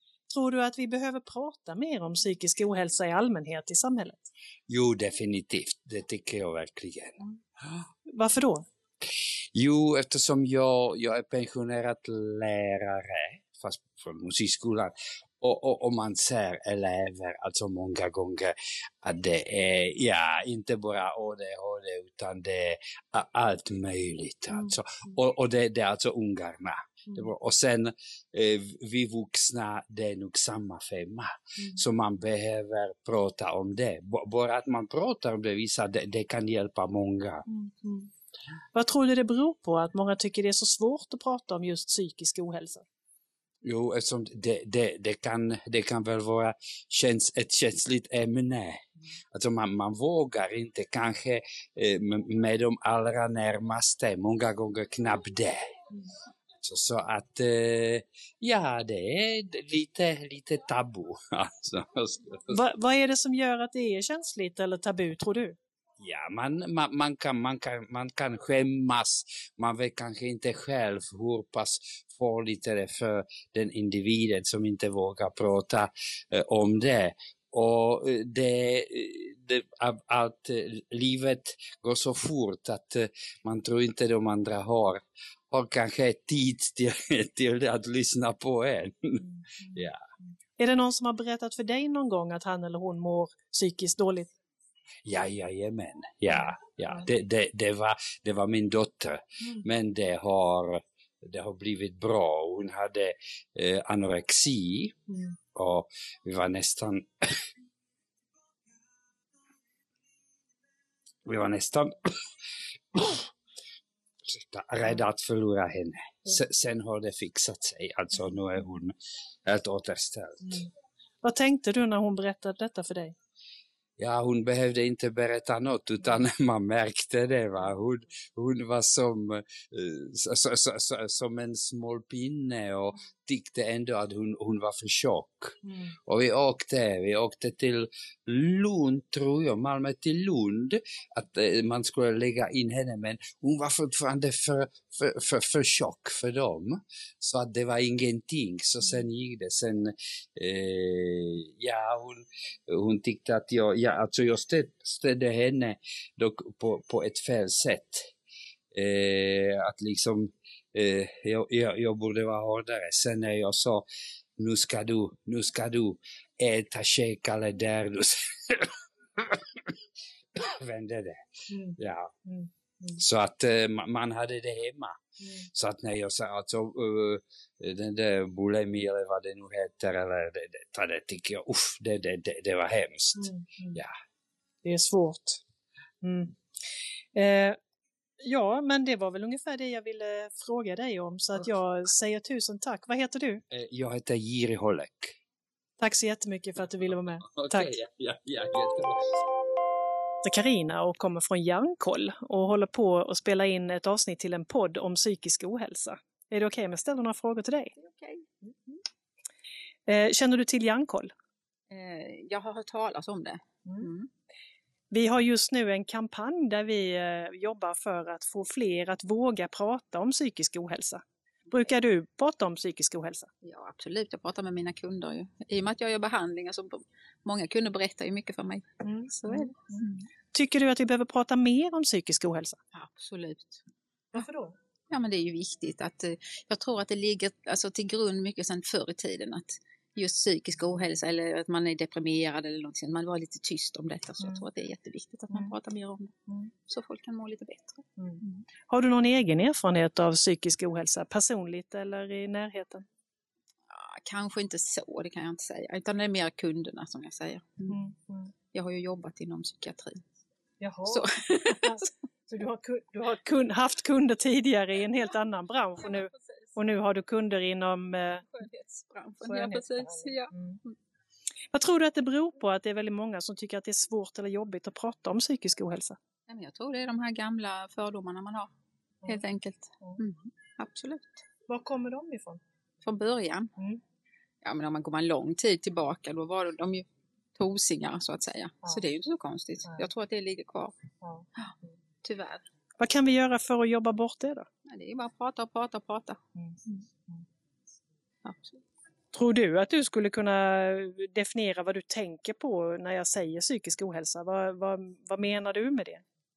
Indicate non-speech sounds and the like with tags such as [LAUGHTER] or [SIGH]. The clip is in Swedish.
Tror du att vi behöver prata mer om psykisk ohälsa i allmänhet i samhället? Jo, definitivt. Det tycker jag verkligen. Mm. Varför då? Jo, eftersom jag, jag är pensionerad lärare, fast från musikskolan, och, och, och man ser elever alltså många gånger att det är, ja, inte bara ADHD utan det är a- allt möjligt alltså. Och, och det, det är alltså ungarna. Det var, och sen eh, vi vuxna, det är nog samma femma. Så man behöver prata om det. B- bara att man pratar om det visar, det, det kan hjälpa många. Vad tror du det beror på att många tycker det är så svårt att prata om just psykisk ohälsa? Jo, eftersom det, det, det, kan, det kan väl vara käns, ett känsligt ämne. Alltså man, man vågar inte kanske eh, m- med de allra närmaste, många gånger knappt det. Alltså, så att eh, ja, det är lite, lite tabu. [LAUGHS] Alltså. Va, vad är det som gör att det är känsligt eller tabu tror du? Ja, man, man, man, kan, man, kan, man kan skämmas. Man vet kanske inte själv hur pass farligt det är för den individen som inte vågar prata eh, om det. Och eh, det, det, att, att eh, livet går så fort att eh, man tror inte de andra har, har kanske tid till, [LAUGHS] till att lyssna på en. ja. Är det någon som har berättat för dig någon gång att han eller hon mår psykiskt dåligt? Mm. Ja, jajamän. Ja, ja. Det, det, det, var, det var min dotter. Mm. Men det har, det har blivit bra. Hon hade eh, anorexi mm. och vi var nästan [COUGHS] Vi var nästan [COUGHS] rädda att förlora henne. S sen har det fixat sig, alltså nu är hon helt återställd. Mm. Vad tänkte du när hon berättade detta för dig? ja, hon behövde inte berätta något utan [LAUGHS] man märkte det. Va? Hon, hon var som, eh, så, så, så, som en smålpinne och tyckte ändå att hon, hon var för tjock. Mm. Och vi åkte, vi åkte till Lund, tror jag, Malmö till Lund, att eh, man skulle lägga in henne, men hon var fortfarande för, för, för, för tjock för dem. Så att det var ingenting. Så sen gick det. Sen, eh, ja, hon, hon tyckte att jag, ja, alltså jag stöd, stödde henne dock på, på ett fel sätt. Eh, att liksom, eh, jag, jag, jag, borde vara hårdare. Sen när jag sa, nu ska du, nu ska du äta käkare där, du vände det. Mm. [LAUGHS] Ja. Mm. Mm. Så att eh, man hade det hemma. Så att när jag sa, alltså, uh, den där bulimi eller vad det nu heter, eller det, det, det tycker jag, uff, det, det, det, det var hemskt. Ja. Mm, Det är svårt. Mm. Eh. Ja, men det var väl ungefär det jag ville fråga dig om, så att jag säger tusen tack. Vad heter du? Eh, Jag heter Jiri Holek. Tack så jättemycket för att du [LAUGHS] ville vara med. Okay, tack. Ja, ja, ja, jättebra. Jag heter Karina och kommer från Järnkoll och håller på att spela in ett avsnitt till en podd om psykisk ohälsa. Är det okej okay om jag ställer några frågor till dig? Okay. Mm -hmm. Känner du till Järnkoll? Eh, Jag har hört talas om det. Mm. Vi har just nu en kampanj där vi eh, jobbar för att få fler att våga prata om psykisk ohälsa. Brukar du prata om psykisk ohälsa? Ja, absolut. Jag pratar med mina kunder. Ju. I och med att jag gör behandlingar så alltså, många kunder berättar ju mycket för mig. Mm. Så är det. Mm. Tycker du att vi behöver prata mer om psykisk ohälsa? Absolut. Varför då? Ja, men det är ju viktigt att eh, jag tror att det ligger alltså, till grund mycket sedan förr i tiden att just psykisk ohälsa eller att man är deprimerad eller någonting. Man var lite tyst om detta Mm. så jag tror att det är jätteviktigt att man pratar mer om det så folk kan må lite bättre. Mm. Har du någon egen erfarenhet av psykisk ohälsa personligt eller i närheten? Ja, kanske inte så, det kan jag inte säga, utan det är mer kunderna som jag säger. Mm. Jag har ju jobbat inom psykiatrin. Jaha. Så. Alltså, så du har, du har kun, haft kunder tidigare [LAUGHS] i en helt annan bransch och nu, och nu har du kunder inom eh, skönhetsbranschen. skönhetsbranschen. Mm. Ja, precis, ja. Vad tror du att det beror på att det är väldigt många som tycker att det är svårt eller jobbigt att prata om psykisk ohälsa? Nej, men jag tror det är de här gamla fördomarna man har, mm. helt enkelt. Mm. Absolut. Var kommer de ifrån? Från början? Mm. Ja, men om man går en lång tid tillbaka, då var de ju tosingar så att säga. Ja. Så det är ju inte så konstigt. Jag tror att det ligger kvar. Tyvärr. Vad kan vi göra för att jobba bort det då? Det är bara att prata och prata och prata. Mm. Mm. Tror du att du skulle kunna definiera vad du tänker på när jag säger psykisk ohälsa? Vad, vad, vad menar du med det?